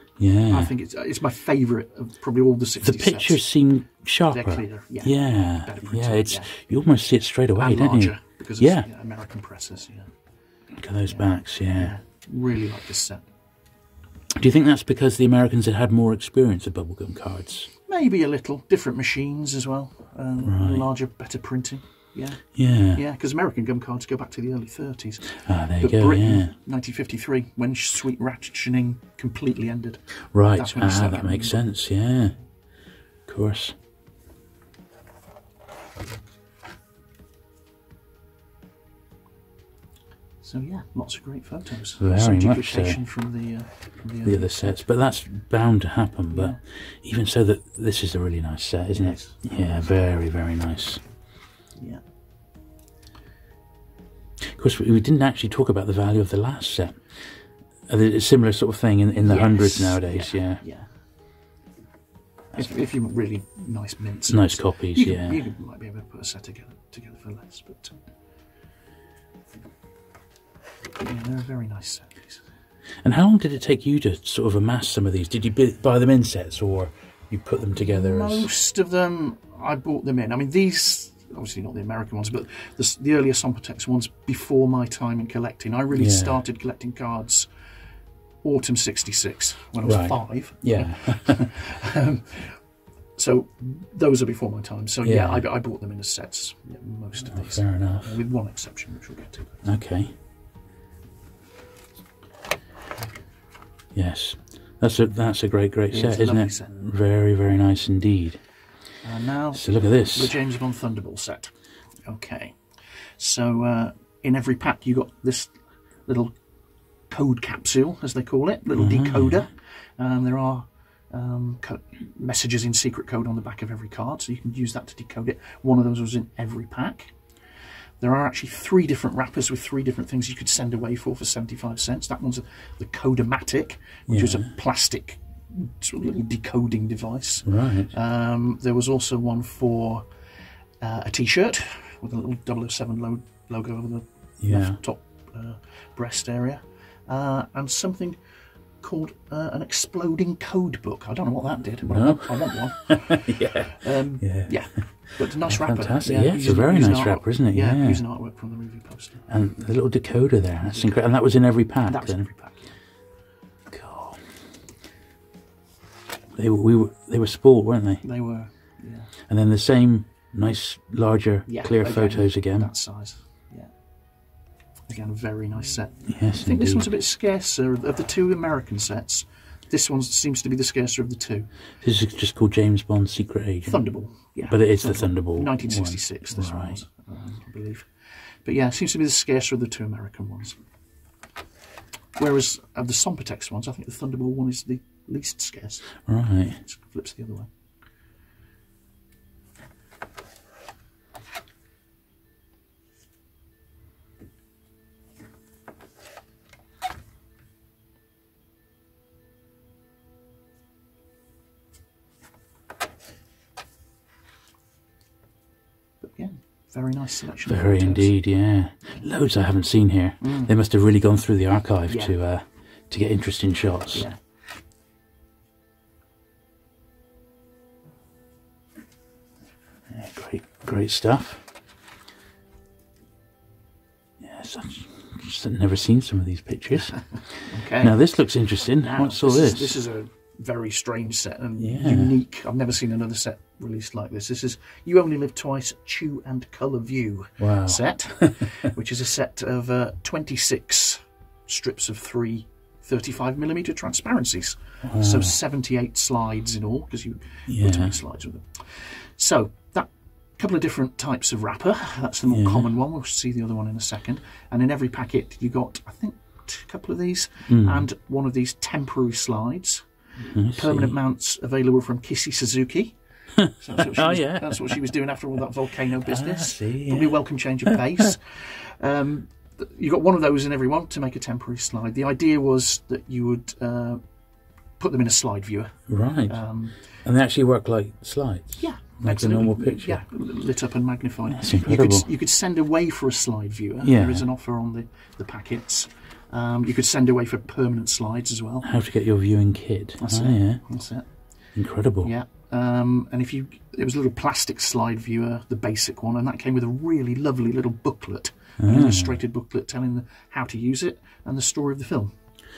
Yeah. I think it's it's my favourite of probably all the 60s the pictures seem sharper. They're clearer, yeah. Yeah. Yeah, it's yeah. you almost see it straight away, and don't larger you? because Yeah. it's yeah, American presses. Yeah, Look at those backs, yeah. really like this set. Do you think that's because the Americans had had more experience of bubblegum cards? Maybe a little different machines as well, um, Right. larger, better printing. Yeah, Yeah. yeah, because American gum cards go back to the early 30s. Ah, there you But go, Britain, yeah. 1953, when sweet rationing completely ended. Right, you ah, that makes sense, yeah. Of course. So yeah, lots of great photos. Very Some much so. from the uh, from the, The other other sets, but that's bound to happen. But even so, that this is a really nice set, isn't Yes. it? Yeah, very, very nice. Yeah. Of course, we didn't actually talk about the value of the last set. Uh, A similar sort of thing in, in the Yes, hundreds nowadays, yeah. Yeah. If, if you want really nice mints, Nice copies, you, yeah. you might be able to put a set together together for less. But yeah, they're a very nice set. And how long did it take you to sort of amass some of these? Did you buy them in sets or you put them together as. Most of them, I bought them in. I mean, these obviously not the American ones, but the, the earlier Somportex ones before my time in collecting. I really Yeah. started collecting cards autumn '66 when I was Right. five. Yeah. Um, so those are before my time. So yeah, Yeah. I, I bought them in as sets. Yeah, most of oh, these, Fair enough. with one exception, which we'll get to. Okay. Yes. That's a that's a great great set, isn't it? set. Very very nice indeed. And now So look at this. the. James Bond Thunderball set. Okay, so uh, in every pack you got this little code capsule, as they call it, little decoder. Um, there are um, co- messages in secret code on the back of every card, so you can use that to decode it. One of those was in every pack. There are actually three different wrappers with three different things you could send away for for 75 cents. That one's the Codomatic, which is a plastic sort of little decoding device. Right. Um, there was also one for uh, a T-shirt with a little 007 lo- logo over the Yeah. left top uh, breast area, uh, and something called uh, an exploding code book. I don't know what that did, but I, No. want, I want one. yeah. Um, Yeah. yeah, but a nice wrapper. fantastic. Yeah, it's a very nice wrapper, isn't it? Yeah, Yeah. using artwork from the movie poster. And the little decoder there. That's incredible. And that was in every pack That was in every pack. yeah. God. They were, we were they were sport, weren't they? They were, yeah, And then the same nice larger yeah clear again, photos again. That size, yeah. Again, a very nice set. Yes, I think this one's a bit scarcer of the two American sets. This one seems to be the scarcer of the two. This is just called James Bond Secret Agent. Thunderball, yeah. But it is the Thunderball. 1966, one. this one Right. was, um, I believe. But yeah, it seems to be the scarcer of the two American ones. Whereas of the Somportex ones, I think the Thunderball one is the least scarce. Right. It flips the other way. Very nice selection. Very indeed, yeah. Loads I haven't seen here. They must have really gone through the archive Mm. Yeah. to uh, to get interesting shots. Yeah. Yeah, great, great stuff. Yes, I've just never seen some of these pictures. Okay. now this looks interesting. Now, What's all this? Is, this is a very strange set and Yeah. unique. I've never seen another set released like this. This is You Only Live Twice Chew and Colour View Wow. set, which is a set of uh, 26 strips of three 35mm transparencies. So 78 slides in all, because you Yeah. automate slides with them. So that couple of different types of wrapper. That's the more Yeah. common one. We'll see the other one in a second. And in every packet, you got I think a couple of these Hmm. and one of these temporary slides. I see. Permanent mounts available from Kissy Suzuki. So that's, what she Oh, was, yeah. that's what she was doing after all that volcano business. see, Probably a welcome change of pace. um, you got one of those in every one to make a temporary slide. The idea was that you would uh, put them in a slide viewer. Right. Um, and they actually work like slides. yeah, Like a normal picture. Yeah, lit up and magnified. That's You could incredible. you could send away for a slide viewer. Yeah. There is an offer on the the packets. Um, you could send away for permanent slides as well. How to get your viewing kit. That's oh, it. yeah. That's it. Incredible. Yeah. Um, and if you, it was a little plastic slide viewer, the basic one, and that came with a really lovely little booklet, Ah. an illustrated booklet telling the, how to use it and the story of the film,